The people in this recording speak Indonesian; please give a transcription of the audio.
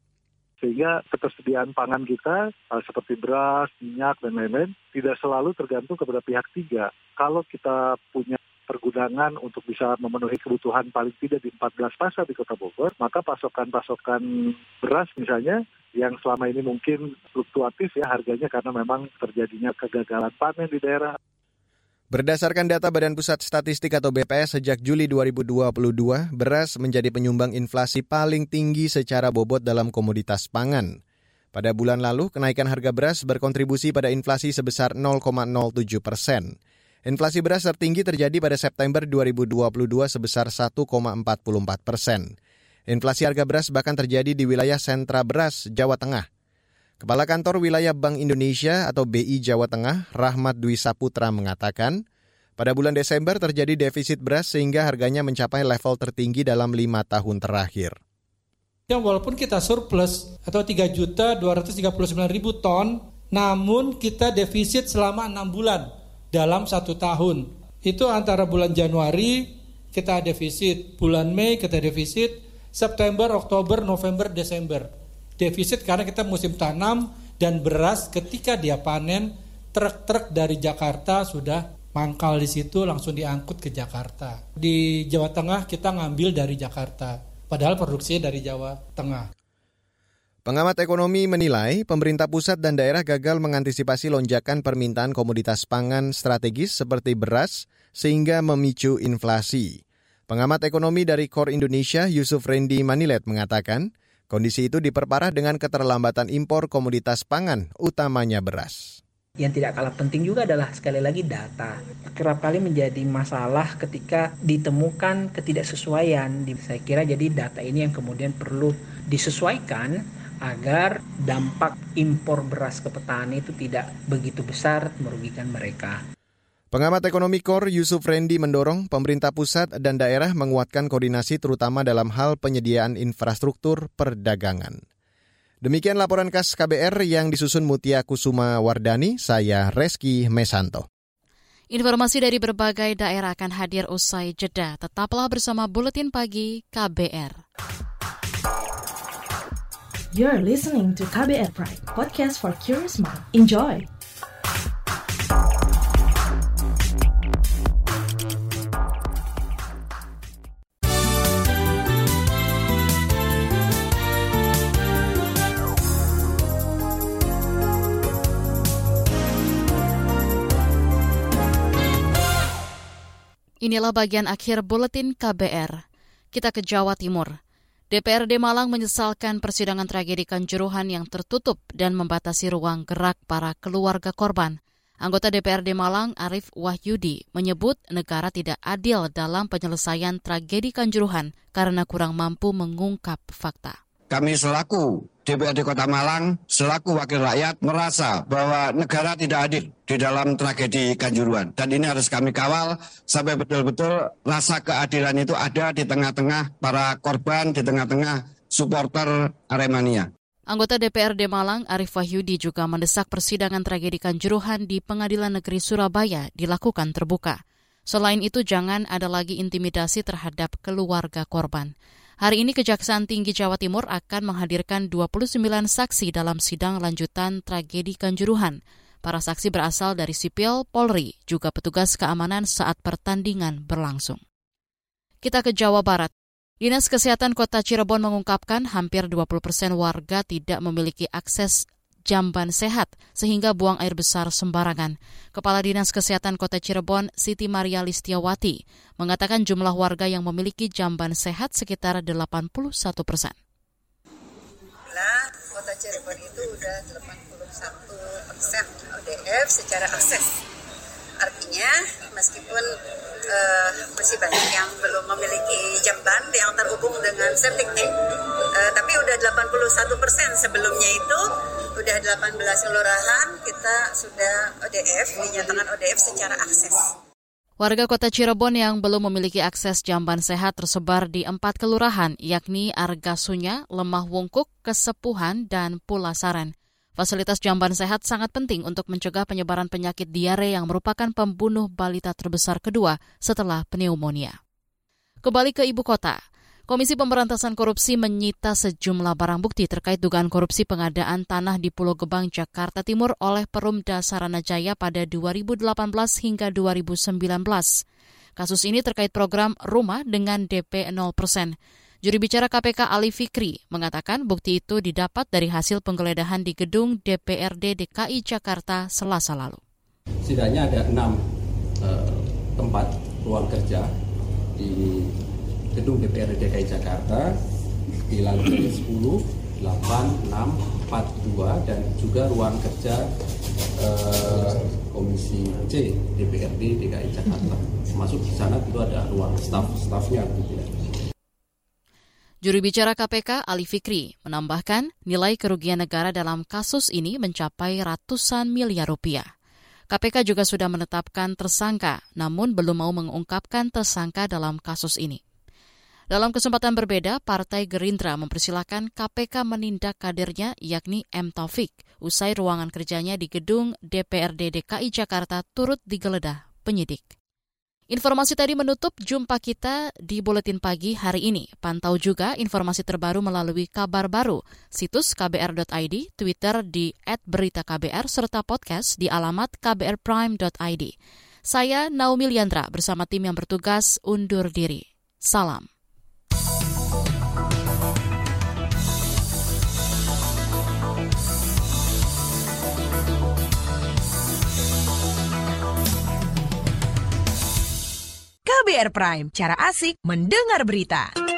sehingga ketersediaan pangan kita seperti beras, minyak, dan lain-lain tidak selalu tergantung kepada pihak tiga. Kalau kita punya pergudangan untuk bisa memenuhi kebutuhan paling tidak di 14 pasar di Kota Bogor, maka pasokan-pasokan beras misalnya yang selama ini mungkin fluktuatif ya harganya karena memang terjadinya kegagalan panen di daerah. Berdasarkan data Badan Pusat Statistik atau BPS sejak Juli 2022, beras menjadi penyumbang inflasi paling tinggi secara bobot dalam komoditas pangan. Pada bulan lalu, kenaikan harga beras berkontribusi pada inflasi sebesar 0,07 persen. Inflasi beras tertinggi terjadi pada September 2022 sebesar 1,44 persen. Inflasi harga beras bahkan terjadi di wilayah sentra beras Jawa Tengah. Kepala Kantor Wilayah Bank Indonesia atau BI Jawa Tengah, Rahmat Dwi Saputra mengatakan, pada bulan Desember terjadi defisit beras sehingga harganya mencapai level tertinggi dalam lima tahun terakhir. Ya, walaupun kita surplus atau 3 juta 239 ribu ton, namun kita defisit selama enam bulan dalam satu tahun. Itu antara bulan Januari kita defisit, bulan Mei kita defisit, September, Oktober, November, Desember. Defisit karena kita musim tanam dan beras ketika dia panen, truk-truk dari Jakarta sudah mangkal di situ langsung diangkut ke Jakarta. Di Jawa Tengah kita ngambil dari Jakarta, padahal produksinya dari Jawa Tengah. Pengamat ekonomi menilai pemerintah pusat dan daerah gagal mengantisipasi lonjakan permintaan komoditas pangan strategis seperti beras sehingga memicu inflasi. Pengamat ekonomi dari Core Indonesia Yusuf Rendi Manilet mengatakan, kondisi itu diperparah dengan keterlambatan impor komoditas pangan, utamanya beras. Yang tidak kalah penting juga adalah sekali lagi data. Kerap kali menjadi masalah ketika ditemukan ketidaksesuaian. Saya kira jadi data ini yang kemudian perlu disesuaikan agar dampak impor beras ke petani itu tidak begitu besar merugikan mereka. Pengamat ekonomi KOR Yusuf Rendi mendorong pemerintah pusat dan daerah menguatkan koordinasi terutama dalam hal penyediaan infrastruktur perdagangan. Demikian laporan khas KBR yang disusun Mutia Kusuma Wardani, saya Reski Mesanto. Informasi dari berbagai daerah akan hadir usai jeda. Tetaplah bersama Buletin Pagi KBR. You're listening to KBR Pride, podcast for curious mind. Enjoy! Inilah bagian akhir buletin KBR. Kita ke Jawa Timur. DPRD Malang menyesalkan persidangan tragedi Kanjuruhan yang tertutup dan membatasi ruang gerak para keluarga korban. Anggota DPRD Malang Arif Wahyudi menyebut negara tidak adil dalam penyelesaian tragedi Kanjuruhan karena kurang mampu mengungkap fakta. Kami selaku DPRD Kota Malang, selaku wakil rakyat, merasa bahwa negara tidak adil di dalam tragedi Kanjuruhan. Dan ini harus kami kawal sampai betul-betul rasa keadilan itu ada di tengah-tengah para korban, di tengah-tengah supporter Aremania. Anggota DPRD Malang, Arif Wahyudi juga mendesak persidangan tragedi Kanjuruhan di Pengadilan Negeri Surabaya dilakukan terbuka. Selain itu, jangan ada lagi intimidasi terhadap keluarga korban. Hari ini Kejaksaan Tinggi Jawa Timur akan menghadirkan 29 saksi dalam sidang lanjutan tragedi Kanjuruhan. Para saksi berasal dari sipil, Polri, juga petugas keamanan saat pertandingan berlangsung. Kita ke Jawa Barat. Dinas Kesehatan Kota Cirebon mengungkapkan hampir 20 persen warga tidak memiliki akses jamban sehat sehingga buang air besar sembarangan. Kepala Dinas Kesehatan Kota Cirebon, Siti Maria Listiawati, mengatakan jumlah warga yang memiliki jamban sehat sekitar 81 persen. Nah, Kota Cirebon itu sudah 81 persen ODF secara akses. Artinya, meskipun uh, masih banyak yang belum memiliki jamban yang terhubung dengan septic tank, uh, tapi udah 81 persen sebelumnya itu udah 18 kelurahan kita sudah ODF dinyatakan ODF secara akses. Warga kota Cirebon yang belum memiliki akses jamban sehat tersebar di empat kelurahan, yakni Argasunya, Lemah Wungkuk, Kesepuhan, dan Pulasaran. Fasilitas jamban sehat sangat penting untuk mencegah penyebaran penyakit diare yang merupakan pembunuh balita terbesar kedua setelah pneumonia. Kembali ke ibu kota. Komisi Pemberantasan Korupsi menyita sejumlah barang bukti terkait dugaan korupsi pengadaan tanah di Pulau Gebang, Jakarta Timur oleh Perumda Saranajaya pada 2018 hingga 2019. Kasus ini terkait program rumah dengan DP 0%. Juri bicara KPK Ali Fikri mengatakan bukti itu didapat dari hasil penggeledahan di gedung DPRD DKI Jakarta selasa lalu. Setidaknya ada enam uh, tempat ruang kerja di gedung DPRD DKI Jakarta di lantai 10, 8, 6, 4, 2 dan juga ruang kerja eh, Komisi C DPRD DKI Jakarta. Masuk di sana itu ada ruang staf-stafnya gitu ya. Juru bicara KPK Ali Fikri menambahkan nilai kerugian negara dalam kasus ini mencapai ratusan miliar rupiah. KPK juga sudah menetapkan tersangka, namun belum mau mengungkapkan tersangka dalam kasus ini. Dalam kesempatan berbeda, Partai Gerindra mempersilahkan KPK menindak kadernya yakni M. Taufik usai ruangan kerjanya di gedung DPRD DKI Jakarta turut digeledah penyidik. Informasi tadi menutup jumpa kita di Buletin Pagi hari ini. Pantau juga informasi terbaru melalui kabar baru, situs kbr.id, Twitter di @beritaKBR, serta podcast di alamat kbrprime.id. Saya Naomi Liandra bersama tim yang bertugas undur diri. Salam. KBR Prime, cara asik mendengar berita.